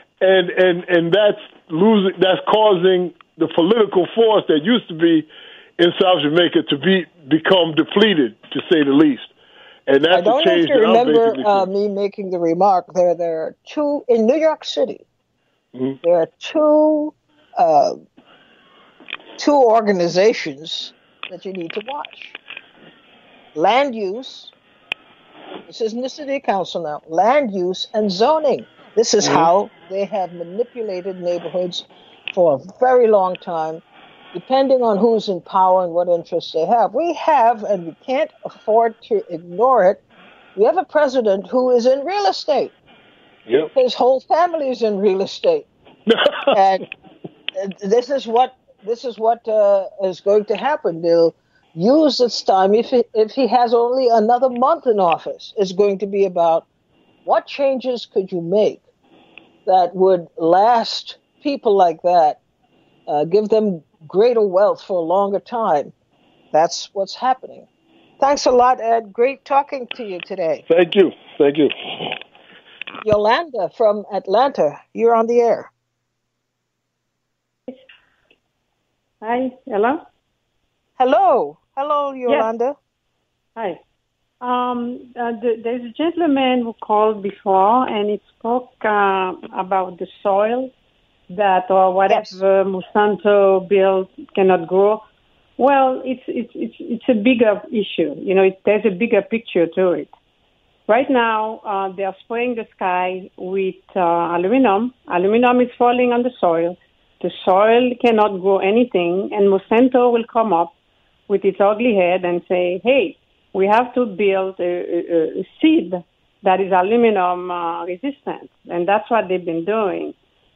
and and and that's losing. That's causing the political force that used to be in South Jamaica to be become depleted, to say the least. And that's I don't know if you remember uh, me making the remark. There, there are two in New York City. Mm-hmm. There are two uh, two organizations that you need to watch land use. This is in the city council now. Land use and zoning. This is mm-hmm. how they have manipulated neighborhoods for a very long time, depending on who's in power and what interests they have. We have, and we can't afford to ignore it, we have a president who is in real estate. Yep. His whole family is in real estate. and this is what this is what uh, is going to happen. They'll use this time if he, if he has only another month in office. It's going to be about what changes could you make that would last people like that, uh, give them greater wealth for a longer time. That's what's happening. Thanks a lot, Ed. Great talking to you today. Thank you. Thank you. Yolanda from Atlanta, you're on the air. Hi, hello. Hello, hello, Yolanda. Yes. Hi. Um, uh, the, there's a gentleman who called before, and he spoke uh, about the soil that or whatever yes. Monsanto built cannot grow. Well, it's it's it's it's a bigger issue. You know, it, there's a bigger picture to it. Right now, uh, they are spraying the sky with uh, aluminum. Aluminum is falling on the soil the soil cannot grow anything, and Monsanto will come up with its ugly head and say, hey, we have to build a, a, a seed that is aluminum uh, resistant. And that's what they've been doing.